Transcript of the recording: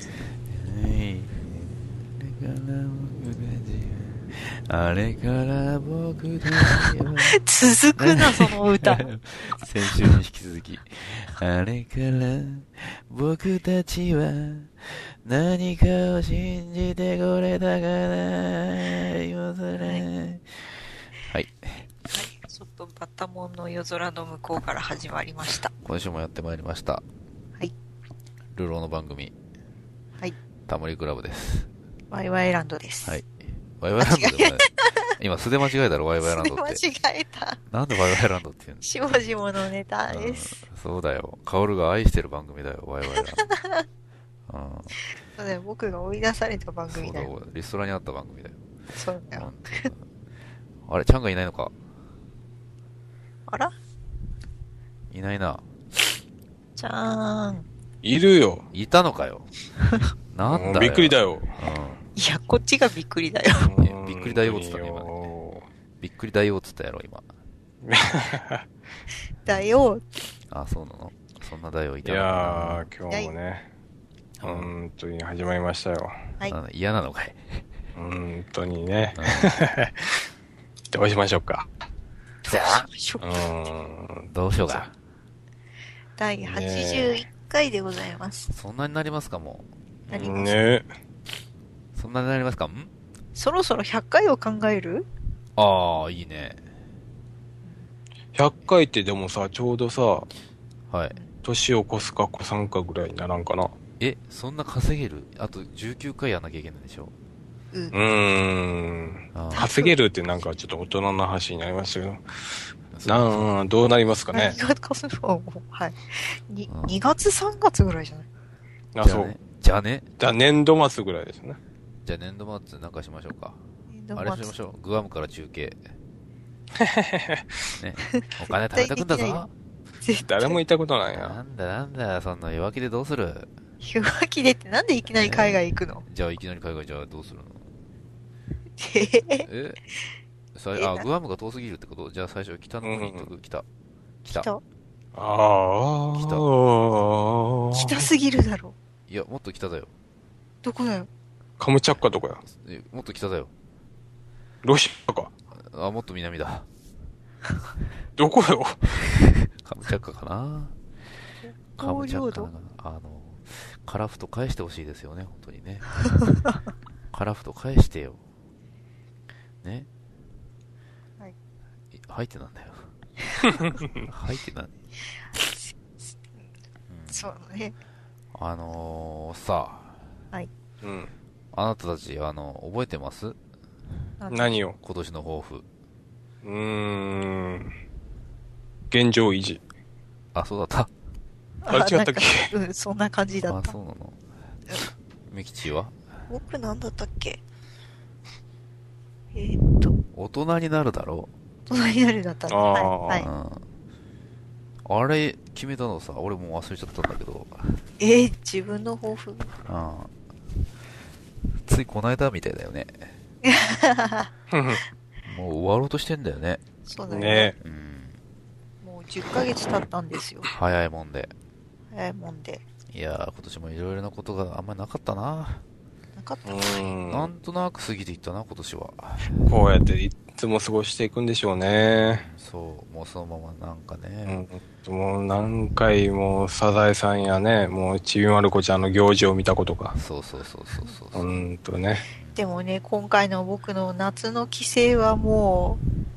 あれから僕たちは続くな、その 歌。先週に引き続き。あれから僕たちは何かを信じてこれたから、夜空。はい。ちょっとバッタモンの夜空の向こうから始まりました。今週もやってまいりました。はい。ルローの番組、はい。タモリクラブです。ワイワイランドです。はい。。ワイワイランドでもない。今素で間違えたろ、ワイワイランド間っ違て。えた。なんでワイワイランドって言うんしもじものネタです。うんそうだよ。カオルが愛してる番組だよ、ワイワイランド。そうだよ、僕が追い出されたう番ん。そ組うだだよ。よ。リストラにあった番組だよ。そうだよ。うんあれ、ちゃんがいないのかあらいないな。じゃーん。いるよ。いたのか よ。なんだうよ。んびっくりだよ。ういや、こっちがびっくりだよ。いやびっくりだよっつったね今ね。ん。びっくりだよっつったやろ、今。だよ。あ、そうなのそんなだよ、いいたのかやー、今日もね、なうん本当に始まりましたよ。はいあの嫌なのかい。本当にねう。 どうしましょうか。じゃあ、しょうーん。どうしようか。第81回でございます。そんなになりますか、もなります。ねう。そんなになりますかんそろそろ100回を考えるああ、いいね。 100回ってでもさ、ちょうどさ、はい。年を越すか越さんかぐらいにならんかな。え、そんな稼げるあと19回やんなきゃいけないでしょうんう。ーん。あー稼げるってなんかちょっと大人の話になりましたけど。そうなうん、どうなりますかね何。がかすのはい。にうん2月3月ぐらいじゃないあ、じゃそあうね。。じゃあね。だ年度末ぐらいですね。じゃあ年度末なんかしましょうか。年度あれしまし末ょう。グアムから中 継。ね、お金貯めてくんだ絶対できなぞ。絶対誰も行ったことないなな。んだなんだ、そんな弱気でどうする日巻きでってなんでいきなり海外行く のじゃあいきなり海外じゃあどうするの来えさえあ、なグアムが遠すぎるってことじゃあ最初北の方に行っとく。北。北。たああ。来た北すぎるだろいや、もっと北だよ。どこだよカムチャッカとかや。えもっと北だよ。ロシアか。あ、もっと南だ。どこよ。カムチャッカかなカム高チャッ領カな土あの、カラフト返してほしいですよね、本当に ね。カラフト返してよ。ね。はいい入ってなん だよ。入ってなん、うんそうねあのー、さうん。あ、あなたたち、あの、覚えてますなんだ何を。今年の抱負。うーん。現状維持。あ、そうだった。あ違ったっけなんかうんそんな感じだっあ、たそうなの。ミキチは僕なんだったっけえーっと大人になるだろ隣にあるだったねあーはいはうん。あれ、決めたのさ、俺もう忘れちゃったんだけど。いえー自分の抱負ああついこの間みたいだよね。もう終わろうとしてんだよね。そうだねねうん。もう10ヶ月経ったんですよ早いもんで。早いもんでいやー、今年もいろいろなことがあんまりなかったな。なかっうたなーん。んとなく過ぎていったな、今年は。こうやっていっつも過ごしていくんでしょうね。そう、もうそのままなんかうね。ん。もう何回もサザエさんやね、もうちびまる子ちゃんの行事を見たことか。そうそうそうそうそううそう。ーんとね。でもね、今回の僕の夏の帰省はもう、